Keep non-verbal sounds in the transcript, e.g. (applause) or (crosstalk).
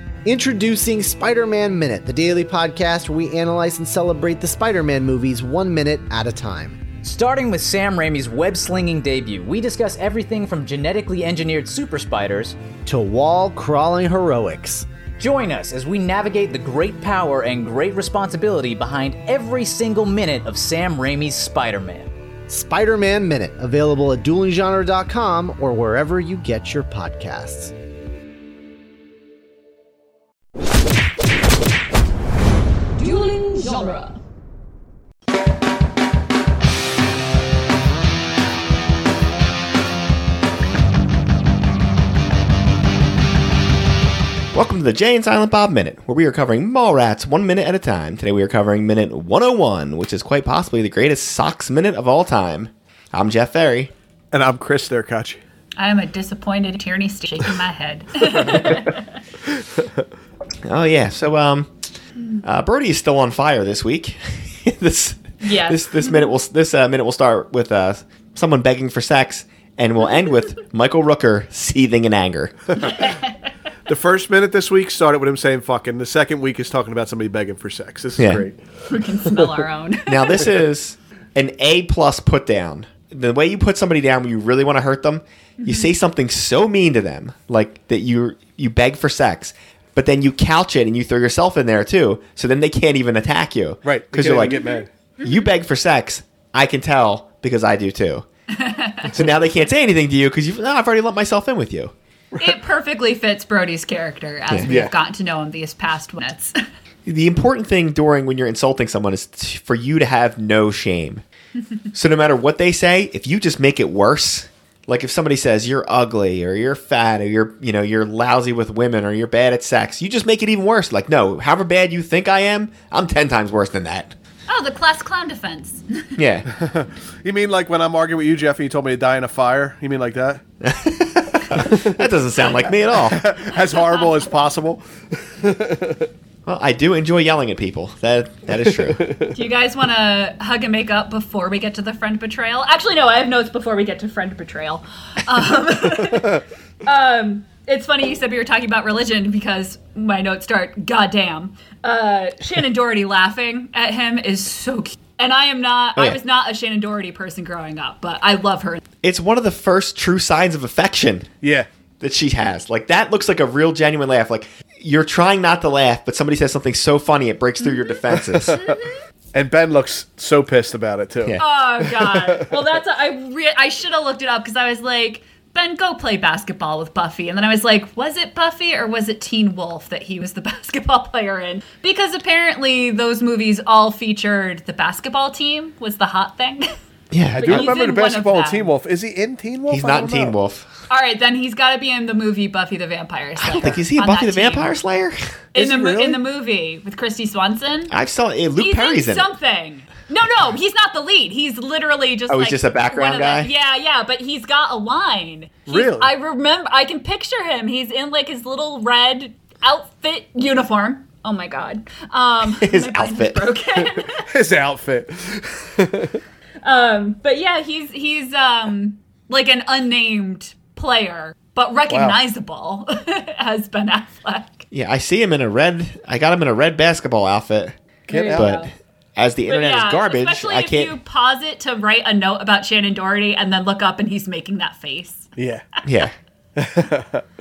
Introducing Spider Man Minute, the daily podcast where we analyze and celebrate the Spider Man movies one minute at a time. Starting with Sam Raimi's web slinging debut, we discuss everything from genetically engineered super spiders. To wall crawling heroics. Join us as we navigate the great power and great responsibility behind every single minute of Sam Raimi's Spider Man. Spider Man Minute, available at duelinggenre.com or wherever you get your podcasts. Dueling Genre. Welcome to the Jay and Silent Bob Minute, where we are covering Mallrats one minute at a time. Today we are covering minute 101, which is quite possibly the greatest socks minute of all time. I'm Jeff Ferry. And I'm Chris Therkach. I'm a disappointed Tierney st- shaking my head. (laughs) Oh yeah, so um, uh, Brody is still on fire this week. (laughs) this Yes. this this minute will this uh, minute will start with uh, someone begging for sex, and we'll end with Michael Rooker seething in anger. The first minute this week started with him saying fucking. The second week is talking about somebody begging for sex. This is Yeah. great. we can smell our own. Now this is an A plus put down. The way you put somebody down when you really want to hurt them, you say something so mean to them, like that you you beg for sex, but then you couch it and you throw yourself in there too. So then they can't even attack you, Right. Because They you're like, can't even you beg for sex. I can tell because I do too. so now they can't say anything to you because you. have I've already lumped myself in with you. it perfectly fits Brody's character as we've Yeah. gotten to know him these past minutes. (laughs) the important thing during when you're insulting someone is t- for you to have no shame. so no matter what they say, if you just make it worse, like if somebody says you're ugly or you're fat or you're you know you're lousy with women or you're bad at sex, you just make it even worse. Like no, however bad you think I am, I'm ten times worse than that. oh, the class clown defense. Yeah, mad. You mean like when I'm arguing with you, Jeff, and you told me to die in a fire? You mean like that? that doesn't sound like me at all. As horrible as possible. Well, I do enjoy yelling at people. That that is true. Do you guys want to hug and make up before we get to the friend betrayal? Actually, no, I have notes before we get to friend betrayal. (laughs) Um, um, it's funny you said we were talking about religion because my notes start, goddamn. Uh, Shannon Doherty laughing at him is so cute. And I am not, Oh, I yeah. was not a Shannon Doherty person growing up, but I love her. It's one of the first true signs of affection. Yeah. that she has. Like that looks like a real genuine laugh. Like you're trying not to laugh, but somebody says something so funny it breaks through your (laughs) defenses. And Ben looks so pissed about it, too. Yeah. Oh (laughs) god. Well, that's a, I re- I should have looked it up because I was like, Ben, go play basketball with Buffy, and then I was like, was it Buffy or was it Teen Wolf that he was the (laughs) basketball player in? Because apparently those movies all featured the basketball team was the hot thing. (laughs) yeah, I Do you He's do. remember in the one of basketball in them. Teen Wolf? Is he in Teen Wolf? He's I not don't Teen know. Wolf. all right, then he's got to be in the movie Buffy the Vampire Slayer. I don't think is he in on Buffy the that team. Vampire Slayer? In Is the he mo- really? in the movie with Christy Swanson. I've saw eh, Luke he's Perry's in in it. something. No, no, he's not the lead. He's literally just. Oh, he's like just a background one of the- guy? yeah, yeah, but he's got a line. He's- Really? I remember. I can picture him. He's in like his little red outfit uniform. Oh my god. Um, (laughs) His my brain is outfit. (laughs) Broken. His outfit. um, but yeah, he's he's um like an unnamed player, but recognizable (laughs) as Ben Affleck. Yeah, I see him in a red. I got him in a red basketball outfit, Get Yeah. out. but as the But internet yeah, is garbage, Especially I if you can't. pause it to write a note about Shannon Doherty and then look up and he's making that face. Yeah. Yeah.